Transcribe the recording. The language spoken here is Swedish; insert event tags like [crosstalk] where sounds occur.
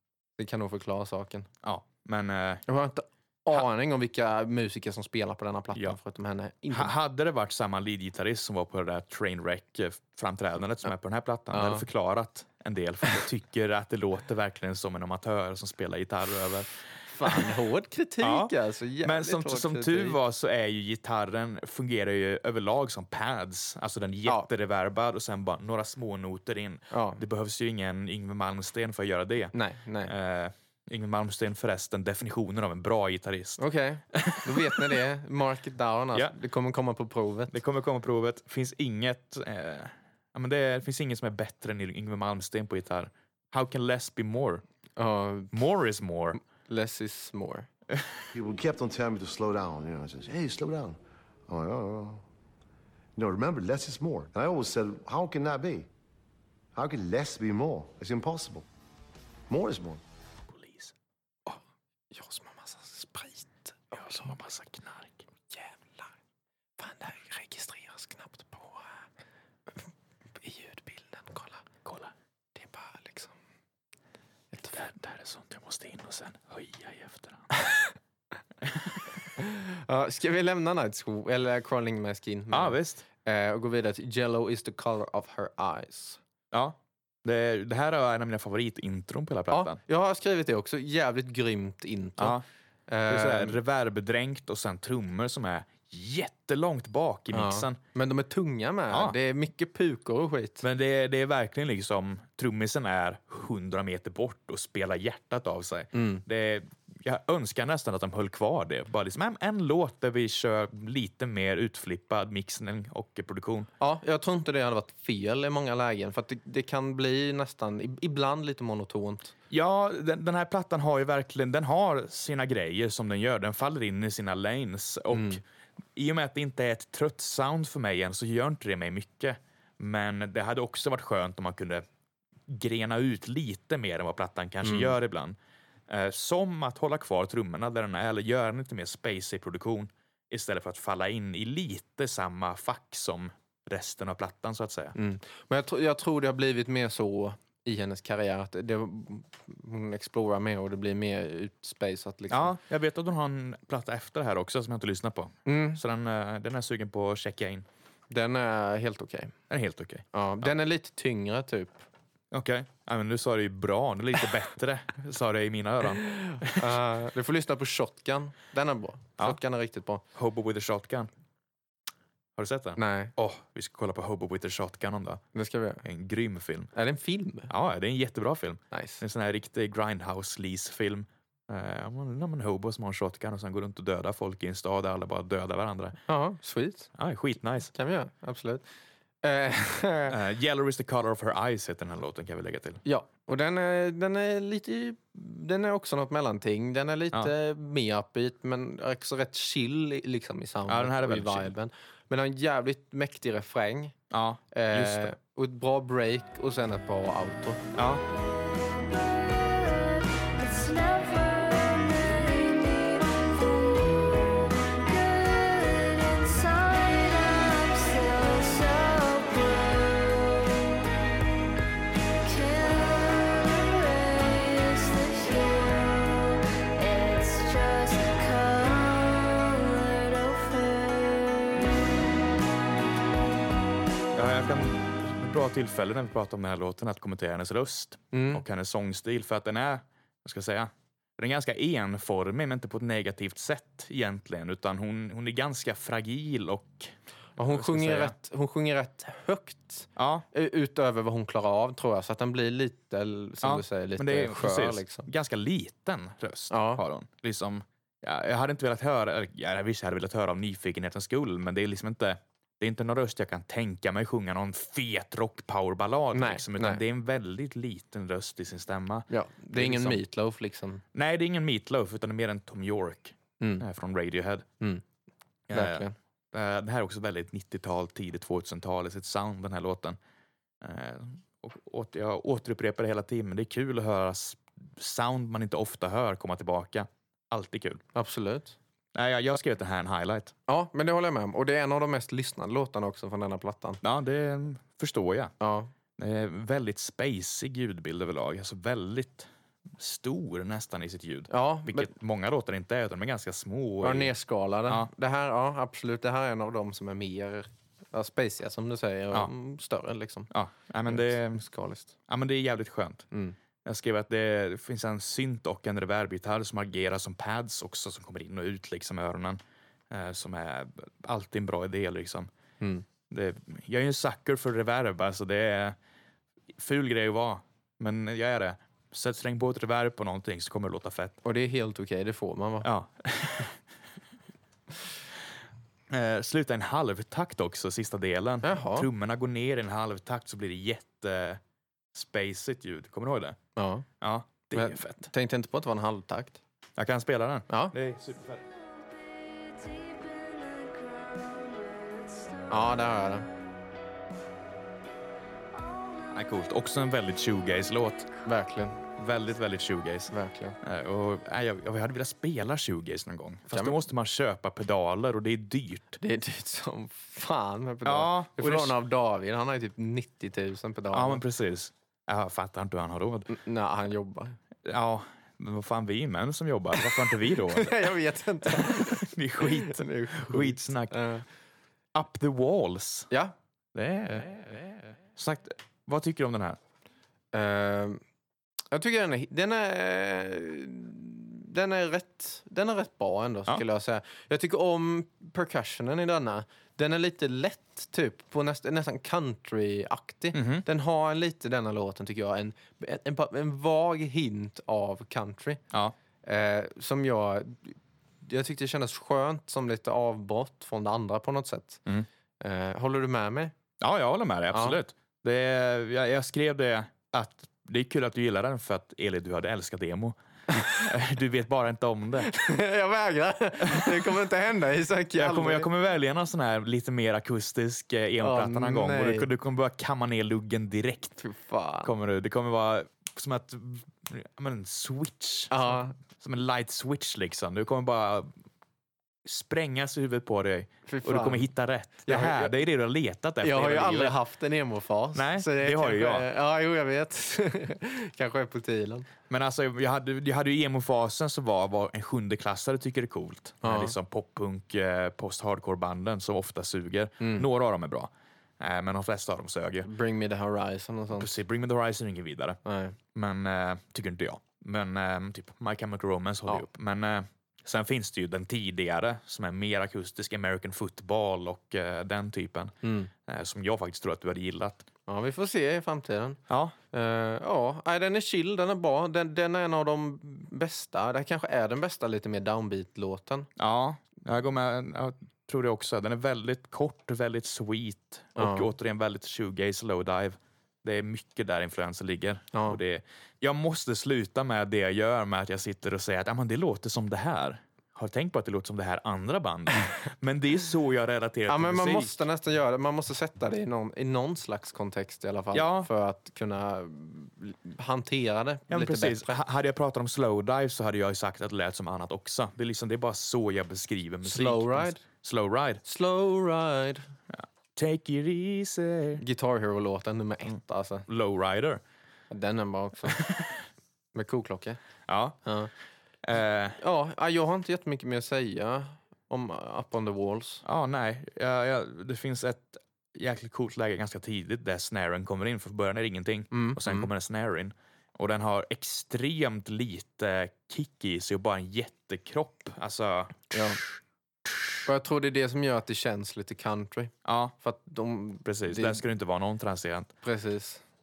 det kan nog förklara saken. ja. Men eh, Jag har inte aning om vilka musiker som spelar på denna plattan Ja. förutom henne. Inte ha- hade det varit samma leadgitarrist som var på det där Trainwreck-framträdandet som är på den här plattan, det hade förklarat en del. För jag tycker att det låter verkligen som en amatör som spelar gitarr över. [laughs] fan hård kritik Ja. alltså. jävligt Men som, hård som kritik. tur var så är ju gitarren fungerar ju överlag som pads. Alltså den är Ja. jättereverbad och sen bara några små noter in. Ja. Det behövs ju ingen Yngwie Malmsteen för att göra det. Nej, nej. Eh, Yngwie Malmsteen förresten definitionen av en bra gitarrist. Okej, då vet ni det. Mark it down alltså. Ja. Det kommer komma på provet. Det kommer komma provet. Finns inget, eh, ja, men det, är- finns inget som är bättre än Yngwie Malmsteen på gitarr. How can less be more? Ja, More is more. less is more. People kept on telling me to slow down. You know, I says, "Hey, slow down." I'm like, "Oh, "Oh." oh." You know, remember, less is more. And I always said, "How can that be? How can less be more? It's impossible. More is more." Polis. Jag som har massa sprit. Jag som har massa knark. Jävlar. Fan, det här registreras knappt på eh, i ljudbilden. Kolla. Kolla. Det är bara liksom... Ett det, här är sånt jag måste in och sen höja i efterhand. [laughs] ja, ska vi lämna Night School, eller Crawling Maskin Ja visst. eh, och gå vidare till Yellow is the color of her eyes. Ja. Det, det här är en av mina favoritintron på hela plattan. Ja, jag har skrivit det också. Jävligt grymt intro. Ja. Det är så här Eh, reverbdränkt och sen trummor som är jättelångt bak i mixen. Ja. Men de är tunga med. Ja. Det är mycket pukor och skit. Men det är, det är verkligen liksom, trummisen är 100 meter bort och spelar hjärtat av sig. Det är, jag önskar nästan att de höll kvar det. Bara liksom, en, en låt där vi kör lite mer utflippad mixning och produktion. Ja, jag tror inte det hade varit fel i många lägen. För att det, det kan bli nästan, i- ibland lite monotont. Ja, den, den här plattan har ju verkligen den har sina grejer som den gör. Den faller in i sina lanes. Och I och med att det inte är ett trött sound för mig än så gör inte det mig mycket. Men det hade också varit skönt om man kunde grena ut lite mer än vad plattan kanske gör ibland. Eh, som att hålla kvar trummorna där den är eller göra en lite mer spacey produktion istället för att falla in i lite samma fack som resten av plattan så att säga. Mm. Men jag, tro, jag tror det har blivit mer så i hennes karriär. Att det, hon explorar mer och det blir mer utspejsat. Liksom. Ja, jag vet att hon har en platta efter det här också som jag inte lyssnat på. Så den, eh, den är jag sugen på att checka in. Mm. Den är helt okej. Den är helt okej. Ja, Den är lite tyngre typ. Okej. Ja, men du sa det ju bra, det är [laughs] lite bättre, sa det i mina [laughs] öron. Eh, du får lyssna på Shotgun. Den är bra. Shotgun är riktigt bra. Hobo with a shotgun. Har du sett den? Nej, Åh, vi ska kolla på Hobo with a shotgun om det. det ska vi göra. En grym film. Är det en film? Ja, det är en jättebra film. Det är Nice. en sån här riktig grindhouse-lease-film. Eh, om man- om en hobo som har en shotgun och sen går runt och dödar folk i en stad där alla bara dödar varandra. Ja, sweet. Ja, skitnice. kan vi göra. [laughs] Absolut. Eh, [laughs] Uh, Yellow is the color of her eyes heter den här låten kan vi lägga till. Ja, och den är, den är lite... Den är också något mellanting. Den är lite mer upbeat, men också rätt chill i- liksom i soundet Ja, den här är och i väldigt chill. viben. Men den har en jävligt mäktig refräng. Ja, eh, just det. Och ett bra break och sen ett bra outro. Ja. It's never ending. Good inside, I'm still so blue. Can't erase the hue. It's just colored over. Ja, jag kan ett bra tillfälle när vi pratar om den här låten att kommentera hennes röst Mm. och hennes sångstil för att den är, vad ska jag säga, den är ganska enformig men inte på ett negativt sätt egentligen utan hon, hon är ganska fragil och Ja, Hon Vad ska jag sjunger, säga? rätt, hon sjunger rätt högt Ja, eh, utöver vad hon klarar av tror jag. Så att den blir lite, l- som ja. du säger, lite men det är skör. precis, Liksom. ganska liten röst Ja. har hon. Liksom, ja, jag hade inte velat höra, eller, ja, visst jag hade velat höra av nyfikenhetens skull, men det är liksom inte det är inte någon röst jag kan tänka mig sjunga någon fet rockpowerballad. Nej, Liksom, utan nej. det är en väldigt liten röst i sin stämma. Ja, det är ingen liksom- meatloaf liksom. Nej, det är ingen Meatloaf utan det är mer en Tom York Mm. eh, från Radiohead. Mm. Eh, Verkligen. eh, det här är också väldigt 90-tal, tidigt 2000-tal i sitt sound, den här låten. Eh, och, åt- jag återupprepar det hela tiden, men det är kul att höra s- sound man inte ofta hör komma tillbaka. Alltid kul. Absolut. Nej, jag, jag har skrivit den här en highlight. Ja, men det håller jag med om. Och det är en av de mest lyssnade låtarna också från denna plattan. Ja, det eh, förstår jag. Ja, Eh, väldigt spacig ljudbild överlag. Alltså väldigt stor nästan i sitt ljud. ja Vilket många låtar inte är, utan de är ganska små. men, ja i- nedskalade. Ja. Det här, ja absolut. Det här är en av de som är mer ja, spaciga som du säger. Ja. Och mm, större liksom. ja, nej, men det, Skaliskt. Ja, men det är jävligt skönt. Mm. Jag skrev att det finns en synt och en reverbgitarr som agerar som pads också som kommer in och ut liksom i öronen. Eh, som är alltid en bra idé liksom. Mm. Det, jag är ju en sucker för reverb, alltså det är ful grej att vara. Men jag är det. Sätt släng på ett reverb på någonting så kommer det låta fett. Och det är helt okej, det får man va? Ja. [laughs] eh, sluta i en halvtakt också, sista delen. Jaha. Trummorna går ner i en halvtakt så blir det jätte spacigt ljud. Kommer du ihåg det? Ja. Ja, det är Men- fett. Tänkte inte på att det var en halvtakt. Jag kan spela den. Ja. Det är superfett. Ja, där har jag det. Ja, coolt. Också en väldigt shoegaze-låt. Verkligen, Väldigt, väldigt shoegaze. verkligen. Eh, Och, nej, jag, jag hade velat spela shoegaze någon gång. Fast men- då måste man köpa pedaler och det är dyrt. Det är dyrt som fan med pedaler. Ja, det och får det- lån av David. Han har ju typ 90 000 pedaler. Ja, men precis. Jag fattar inte hur han har råd. Nej, han jobbar. Ja, men vad fan, vi är män som jobbar. Varför har inte vi [laughs] råd? jag vet inte. [laughs] Det är skit. Det är sjukt. [laughs] Skitsnack. Eh, Up the walls. ja. Det är... Sagt, vad tycker du om den här? Eh, jag tycker den är, den är... Den är rätt, den är rätt bra ändå, Ja. skulle jag säga. Jag tycker om percussionen i denna. Den är lite lätt, typ. På näst, nästan country-aktig. Mhm. Den har en lite, denna låten, tycker jag, en, en, en, en vag hint av country. Ja. Eh, som jag... Jag tyckte det kändes skönt som lite avbrott från det andra på något sätt. Mm. Eh, håller du med mig? Ja, jag håller med dig. Absolut. Det är, jag, jag skrev det att det är kul att du gillar den för att Eli, du hade älskat emo. [laughs] du vet bara inte om det. [laughs] jag vägrar. Det kommer inte hända Isak. Jag kommer, jag kommer välja någon sån här lite mer akustisk eh, emoplatta Åh, någon gång och nej. du, du kommer börja kamma ner luggen direkt. Fy fan. Kommer du. Det kommer vara som att ja, men, en switch. Ja, Som en light switch liksom. Du kommer bara sprängas i huvudet på dig Fy och du fan. kommer hitta rätt. Det Jag har ju- här, det är det du har letat efter. jag har ju hela aldrig livet. haft en emo-fas. Nej, så det har ju kanske- Ja, jo, jag vet. [laughs] kanske är på tiden. Men alltså, jag hade, jag hade ju emo-fasen som var vad en sjundeklassare tycker är coolt. Ja. Med liksom poppunk, eh, post-hardcore-banden som ofta suger. Mm. Några av dem är bra, eh, men de flesta av dem sög ju. Bring me the horizon och sånt. Precis, Bring Me The Horizon är inget vidare, Nej. men eh, tycker inte jag. Men eh, typ My Chemical Romance håller Ja. ju upp. Men eh, sen finns det ju den tidigare som är mer akustisk, American Football och eh, den typen. Mm. Eh, som jag faktiskt tror att du hade gillat. Ja, vi får se i framtiden. Ja, Eh, ja, nej, den är chill, den är bra. Den, den är en av de bästa. Det här kanske är den bästa lite mer downbeat-låten. Ja, jag går med. Jag tror det också. Den är väldigt kort, väldigt sweet och Ja. återigen väldigt shoegaze lowdive. Det är mycket där influensen ligger. Ja. Och det, jag måste sluta med det jag gör med att jag sitter och säger att "Ja, men det låter som det här. Har du tänkt på att det låter som det här andra [laughs] bandet? men det är så jag relaterar Ja, till men man musik. måste nästan göra det. Man måste sätta det i någon, i någon slags kontext i alla fall. Ja. För att kunna l- hantera det Ja, men lite precis. bättre. H- Hade jag pratat om slowdive så hade jag ju sagt att det lät som annat också. Det är, liksom, det är bara så jag beskriver musik. Slowride? Slowride. Slow ride. Take it easy. Guitar Hero-låten nummer ett alltså. Lowrider. Den är bra [laughs] också. Med koklocka. Ja. Ja. Eh, Ja, ja, jag har inte jättemycket mer att säga om uh, Up on the Walls. Ja, nej. Ja, ja, det finns ett jäkligt coolt läge ganska tidigt där snaren kommer in. För från början är det ingenting Mm, och sen kommer en snare in. Och den har extremt lite kick i sig och bara en jättekropp. Alltså, Ja. Och jag tror det är det som gör att det känns lite country. Ja, För att de... precis. det- Där ska det inte vara någon transient. Precis.